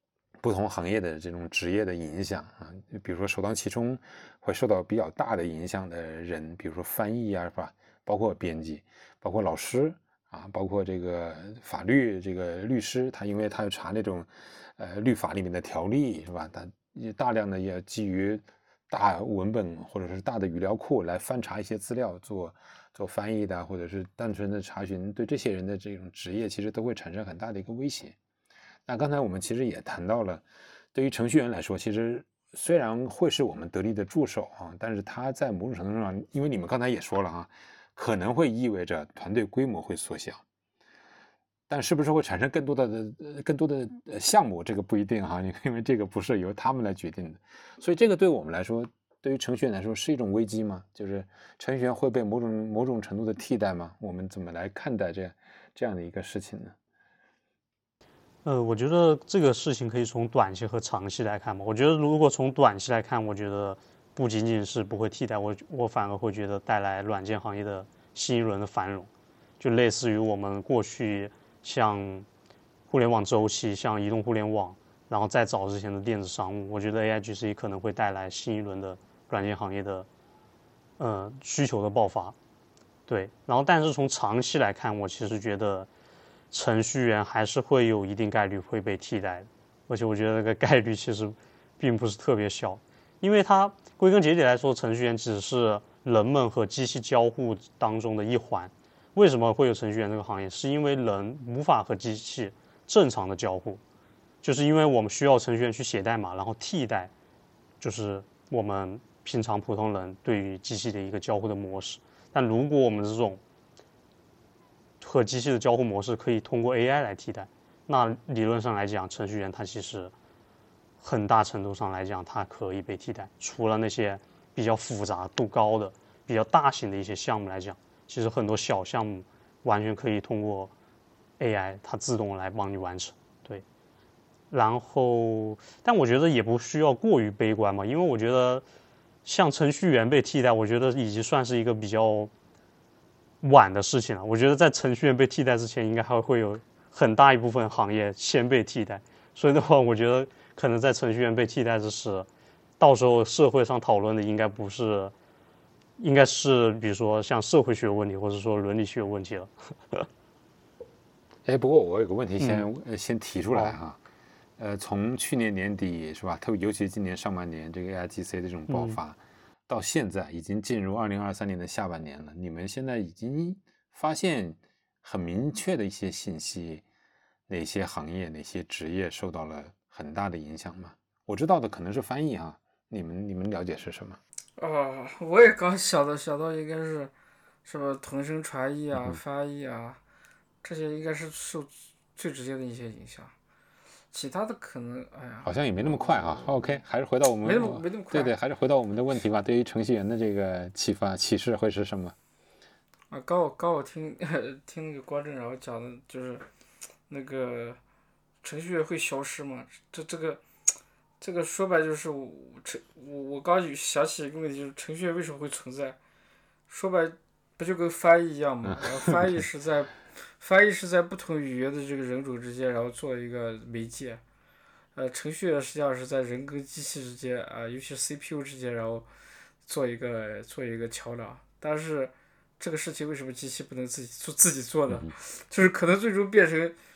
不同行业的这种职业的影响啊，比如说首当其冲会受到比较大的影响的人，比如说翻译啊，是吧？包括编辑，包括老师啊，包括这个法律这个律师，他因为他要查那种呃律法里面的条例，是吧？他大量的要基于大文本或者是大的语料库来翻查一些资料，做做翻译的，或者是单纯的查询，对这些人的这种职业其实都会产生很大的一个威胁。那刚才我们其实也谈到了，对于程序员来说，其实虽然会是我们得力的助手啊，但是他在某种程度上，因为你们刚才也说了啊，可能会意味着团队规模会缩小。但是不是会产生更多的、更多的项目，这个不一定哈，因为这个不是由他们来决定的。所以这个对我们来说，对于程序员来说是一种危机吗？就是程序员会被某种某种程度的替代吗？我们怎么来看待这这样的一个事情呢？呃，我觉得这个事情可以从短期和长期来看嘛。我觉得如果从短期来看，我觉得不仅仅是不会替代我，我反而会觉得带来软件行业的新一轮的繁荣，就类似于我们过去像互联网周期，像移动互联网，然后再早之前的电子商务，我觉得 AIGC 可能会带来新一轮的软件行业的呃需求的爆发。对，然后但是从长期来看，我其实觉得。程序员还是会有一定概率会被替代的，而且我觉得这个概率其实并不是特别小，因为它归根结底来说，程序员只是人们和机器交互当中的一环。为什么会有程序员这个行业？是因为人无法和机器正常的交互，就是因为我们需要程序员去写代码，然后替代就是我们平常普通人对于机器的一个交互的模式。但如果我们这种和机器的交互模式可以通过 AI 来替代，那理论上来讲，程序员他其实很大程度上来讲，它可以被替代。除了那些比较复杂度高的、比较大型的一些项目来讲，其实很多小项目完全可以通过 AI 它自动来帮你完成。对，然后，但我觉得也不需要过于悲观嘛，因为我觉得像程序员被替代，我觉得已经算是一个比较。晚的事情了，我觉得在程序员被替代之前，应该还会有很大一部分行业先被替代。所以的话，我觉得可能在程序员被替代之时，到时候社会上讨论的应该不是，应该是比如说像社会学问题，或者说伦理学问题了。哎，不过我有个问题先先提出来哈，呃，从去年年底是吧，特别尤其是今年上半年这个 AIGC 的这种爆发。到现在已经进入二零二三年的下半年了，你们现在已经发现很明确的一些信息，哪些行业、哪些职业受到了很大的影响吗？我知道的可能是翻译啊，你们你们了解是什么？哦，我也刚想到想到应该是什么同声传译啊、嗯翻译啊，这些应该是受最直接的一些影响。其他的可能，哎呀，好像也没那么快啊。OK，还是回到我们没那么没那么快。对对，还是回到我们的问题吧。对于程序员的这个启发启示会是什么？啊，刚我刚我听 听那个郭正，然后讲的就是那个程序员会消失吗？这这个这个说白就是我程我我刚有想起一个问题，就是程序员为什么会存在？说白不就跟翻译一样嘛？然后翻译是在 翻译是在不同语言的这个人种之间，然后做一个媒介。呃，程序员实际上是在人跟机器之间啊、尤其是 CPU 之间，然后做一个做一个桥梁。但是这个事情为什么机器不能自己做自己做呢？就是可能最终变成，